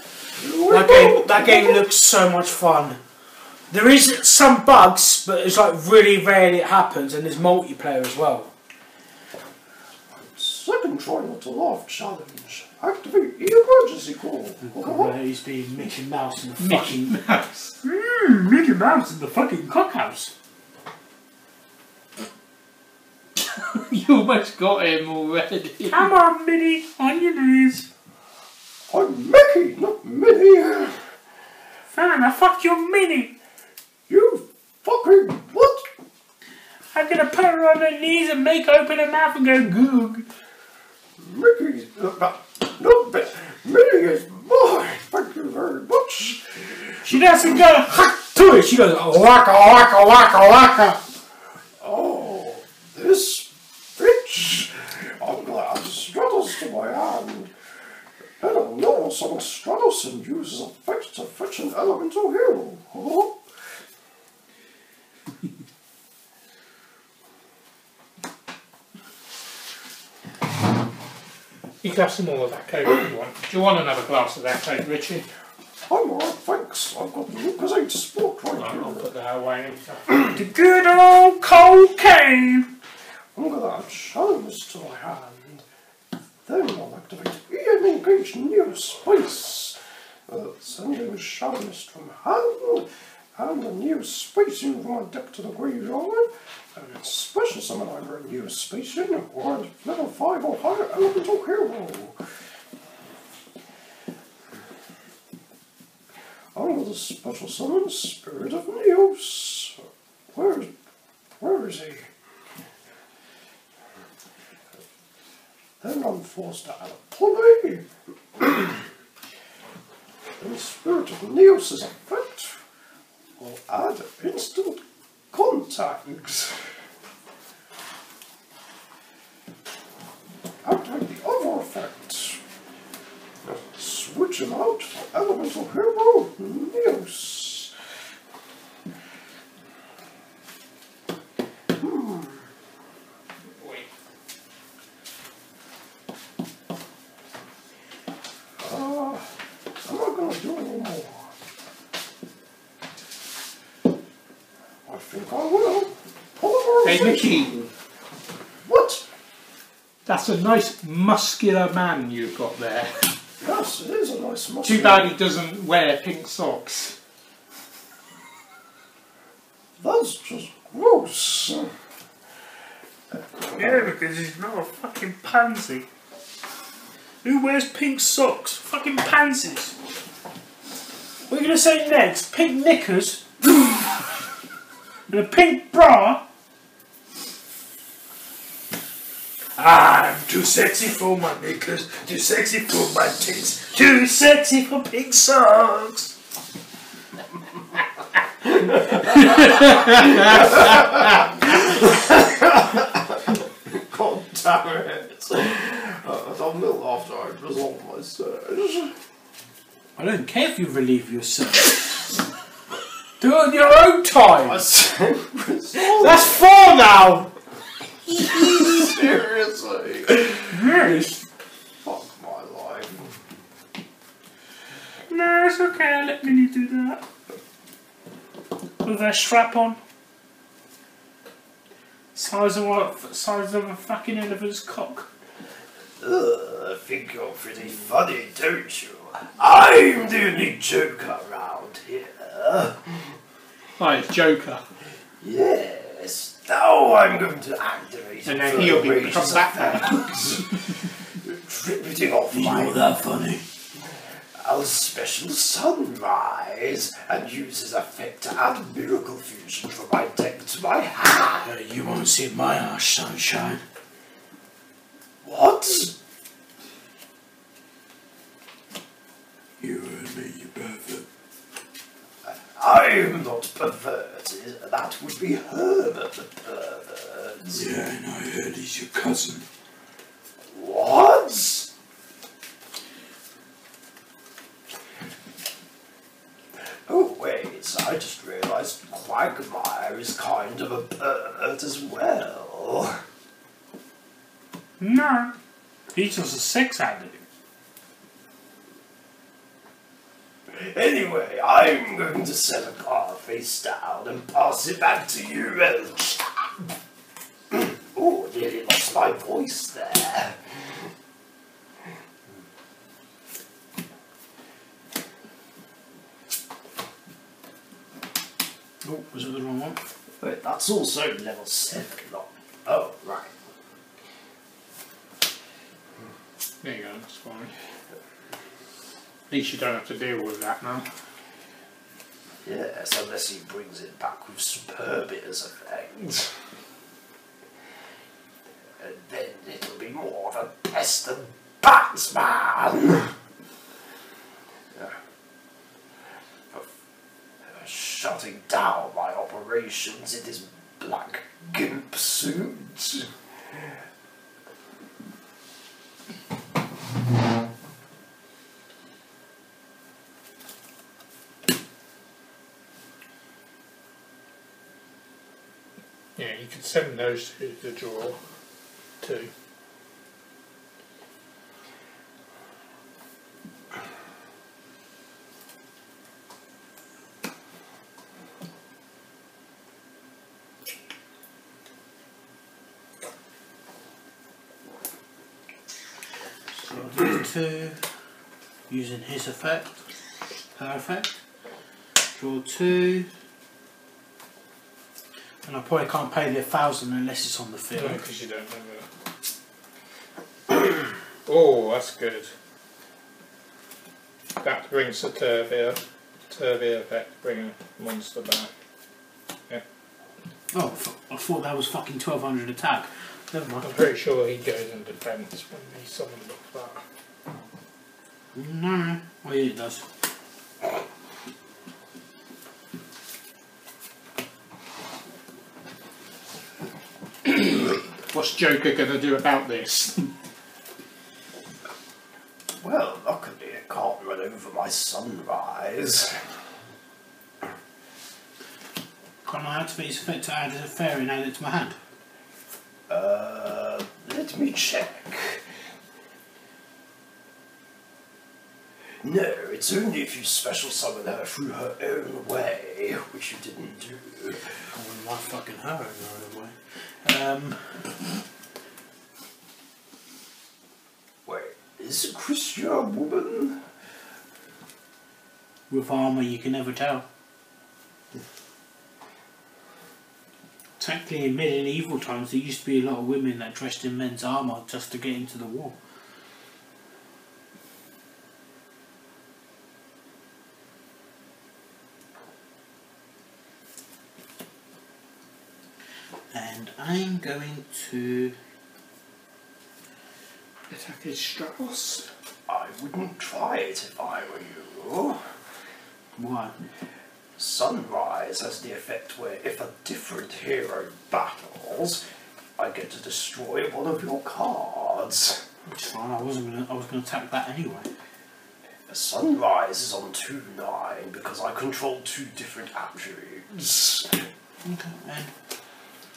That game looks so much fun. There is some bugs, but it's like really rarely it happens, and there's multiplayer as well. Second try not to laugh challenge. Activate the emergency call. Where he's being Mickey Mouse in the Mickey fucking Mouse. Mm, Mickey Mouse in the fucking cockhouse. you almost got him already. Come on, Minnie, on your knees. I'm Mickey, not Minnie. Fine, I fucked your Minnie. You fucking what? I'm gonna put her on her knees and make her open her mouth and go goog. Mickey's uh, no, but Minnie is mine. Thank you very much. She doesn't go hot to it. She goes waka waka waka waka. Oh, this bitch. I'm glad Stratos to my hand. I don't know someone Stratos and uses effects to fetch an elemental hero. Huh? You can have some more of that coke if you want. Do you want another glass of that coke, Richie? I'm alright, thanks. I've got the Lucozade Sport right Right, I'll here. put that away. The good old cocaine. I'm gonna add shadows to my hand. Then I'll activate Ian Engage New Space. Uh, sending Mist from hand and a Neo-Spacian from my deck to the graveyard. And special summon either a Neo-Spacian or a level 5 or higher elemental hero. I'm gonna special summon Spirit of Neos. Where, where is he? Then I'm forced to add a pulley. and Spirit of Neos' effect will add instant contacts. Activate the other effect. Switch him out for Elemental Hero Neos. Wait. Uh, I'm not gonna do any more. I think I will. Hey, Mickey. What? That's a nice muscular man you've got there. Yes, it is a nice muscle. Too bad he doesn't wear pink socks. That's just gross. Yeah, because he's not a fucking pansy. Who wears pink socks? Fucking pansies. What are you gonna say next? Pink knickers? and a pink bra? I'm too sexy for my knickers, too sexy for my tits, too sexy for pink socks. God damn it. Uh, I'm a little after I resolve my search. I don't care if you relieve yourself. Do it on your own time. I said resolve. That's four now. Seriously. Yes. Fuck my life. No, it's okay. Let Minnie do that. With her strap on. Size of a size of a fucking elephant's cock. Ugh, I think you're pretty funny, don't you? I'm the only joker around here. Hi, it's Joker. Yes. Now I'm going to activate And then for he'll be outrageous come back effects. Tripping off my that funny? I'll special sunrise and use his effect to add miracle fusion from my deck to my hand. Uh, you won't see my ass, sunshine. What? You heard me, you pervert. I'm not perverted. That would be Herbert the pervert. Yeah, and I heard he's your cousin. What? Oh wait, I just realised Quagmire is kind of a pervert as well. No. He's just a sex addict. Anyway, I'm going to set a card face down and pass it back to you, chap. oh, nearly lost my voice there. Oh, was it the wrong one? Wait, that's also level 7 not. Oh, right. There you go, that's fine. At least you don't have to deal with that now. Yes, unless he brings it back with Superbia's effect. And then it'll be more of a pest than Batsman! For uh, Shutting down my operations in his black gimp suit. Yeah, you could send those to the drawer too. Two, using his effect, her effect. Draw two. And I probably can't pay the thousand unless it's on the field. because you don't have oh, that's good. That brings the Turvia, Turvia effect, bring a monster back. Yeah. Oh, I thought- that was fucking 1200 attack. Never mind. I'm pretty sure he goes in defence when he summoned up that. No, no. Oh, yeah, it does. What's Joker going to do about this? Well, luckily it can't run over my sunrise. Can't I activate his effect to add a fairy and add it to my hand? Uh, let me check. No, it's only if you special summon her through her own way, which you didn't do. I wouldn't mind fucking her in her own way. Um, Wait, is Christia a woman? with armour, you can never tell. Technically, in medieval times, there used to be a lot of women that dressed in men's armour just to get into the war. And I'm going to. Attack his Strauss. I wouldn't try it if I were you. Why? Sunrise has the effect where if a different hero battles, I get to destroy one of your cards. It's fine. I wasn't gonna. I was gonna attack that anyway. Sunrise is on 2 9 because I control two different attributes. Okay.